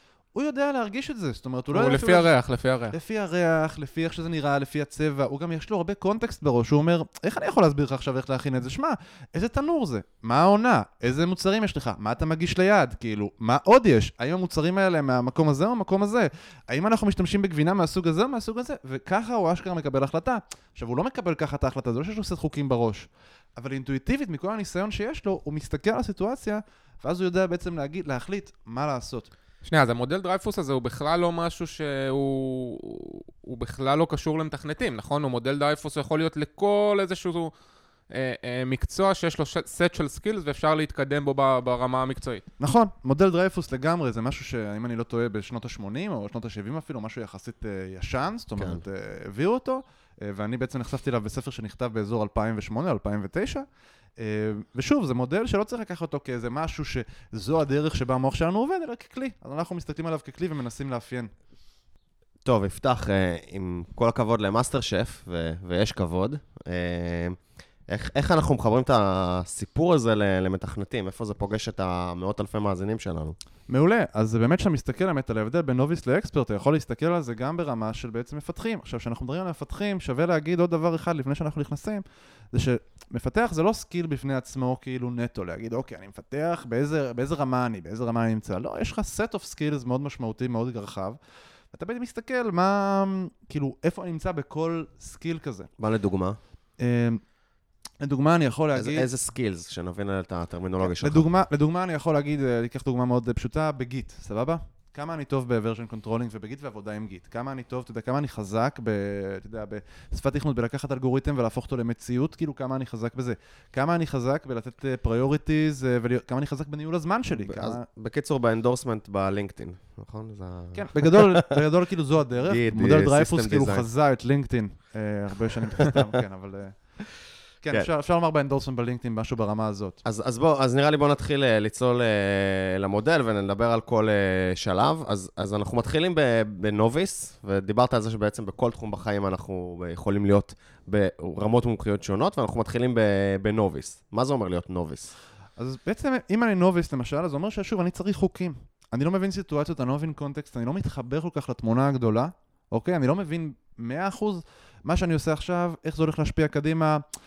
הוא יודע להרגיש את זה, זאת אומרת, הוא לא הוא. לפי הריח, לפי הריח. לפי הריח, לפי איך שזה נראה, לפי הצבע, הוא גם יש לו הרבה קונטקסט בראש, הוא אומר, איך אני יכול להסביר לך עכשיו איך להכין את זה? שמע, איזה תנור זה? מה העונה? איזה מוצרים יש לך? מה אתה מגיש ליד? כאילו, מה עוד יש? האם המוצרים האלה מהמקום הזה או מהמקום הזה? האם אנחנו משתמשים בגבינה מהסוג הזה או מהסוג הזה? וככה הוא אשכרה מקבל החלטה. עכשיו, הוא לא מקבל ככה את ההחלטה, זה לא שיש לו סט חוקים בראש. אבל אינטואיטיבית, מכל הניסיון שיש לו, הוא מסתכל על הסיטואציה, ואז הוא יודע בעצם להגיד, להחליט מה לעשות. שנייה, אז המודל דרייפוס הזה הוא בכלל לא משהו שהוא... הוא בכלל לא קשור למתכנתים, נכון? הוא מודל דרייפוס יכול להיות לכל איזשהו אה, אה, מקצוע שיש לו ש- סט של סקילס ואפשר להתקדם בו ברמה המקצועית. נכון, מודל דרייפוס לגמרי, זה משהו שאם אני לא טועה בשנות ה-80 או שנות ה-70 אפילו, משהו יחסית אה, ישן, זאת אומרת, אה, הביאו אותו, אה, ואני בעצם נחשפתי אליו בספר שנכתב באזור 2008-2009, אה, ושוב, זה מודל שלא צריך לקחת אותו כאיזה משהו שזו הדרך שבה המוח שלנו עובד, אלא ככלי. אז אנחנו מסתכלים עליו ככלי ומנסים לאפיין. טוב, יפתח, אה, עם כל הכבוד למאסטר שף, ו- ויש כבוד, אה, איך, איך אנחנו מחברים את הסיפור הזה למתכנתים? איפה זה פוגש את המאות אלפי מאזינים שלנו? מעולה, אז זה באמת כשאתה מסתכל באמת על ההבדל בין נוביס לאקספרט, אתה יכול להסתכל על זה גם ברמה של בעצם מפתחים. עכשיו, כשאנחנו מדברים על מפתחים, שווה להגיד עוד דבר אחד לפני שאנחנו נכנסים, זה שמפתח זה לא סקיל בפני עצמו כאילו נטו, להגיד, אוקיי, אני מפתח, באיזה, באיזה רמה אני, באיזה רמה אני נמצא. לא, יש לך set of skills מאוד משמעותי, מאוד רחב. ואתה בעצם מסתכל מה, כאילו, איפה אני נמצא בכל סקיל כזה. מה לדוגמה? אה, לדוגמה, אני יכול להגיד... איזה סקילס, שנבין את הטרמינולוגיה שלך. לדוגמה, לדוגמה אני יכול להגיד, אה, אני אקח דוגמה מאוד פשוטה, בגיט, סבבה? כמה אני טוב ב-version controlling ובגיט ועבודה עם גיט. כמה אני טוב, אתה יודע, כמה אני חזק ב... אתה יודע, בשפת תכנות בלקחת אלגוריתם ולהפוך אותו למציאות, כאילו כמה אני חזק בזה. כמה אני חזק בלתת פריוריטיז, וכמה אני חזק בניהול הזמן שלי. כמה... אז בקיצור, באנדורסמנט בלינקדאין, נכון? זה כן, בגדול, בגדול כאילו זו הדרך. מודל אה, דרייפוס כאילו. חזה את לינקדאין אה, הרבה שנים סתם, כן, אבל... כן, כן. אפשר אפשר לומר באנדורסמנט בלינקדאין משהו ברמה הזאת. אז, אז בוא, אז נראה לי בוא נתחיל אה, לצלול אה, למודל ונדבר על כל אה, שלב. אז, אז אנחנו מתחילים בנוביס, ודיברת על זה שבעצם בכל תחום בחיים אנחנו יכולים להיות ברמות מומחיות שונות, ואנחנו מתחילים בנוביס. מה זה אומר להיות נוביס? אז בעצם, אם אני נוביסט למשל, אז זה אומר ששוב, אני צריך חוקים. אני לא מבין סיטואציות, אני לא מבין קונטקסט, אני לא מתחבר כל כך לתמונה הגדולה, אוקיי? אני לא מבין 100% מה שאני עושה עכשיו, איך זה הולך להשפיע קדימה,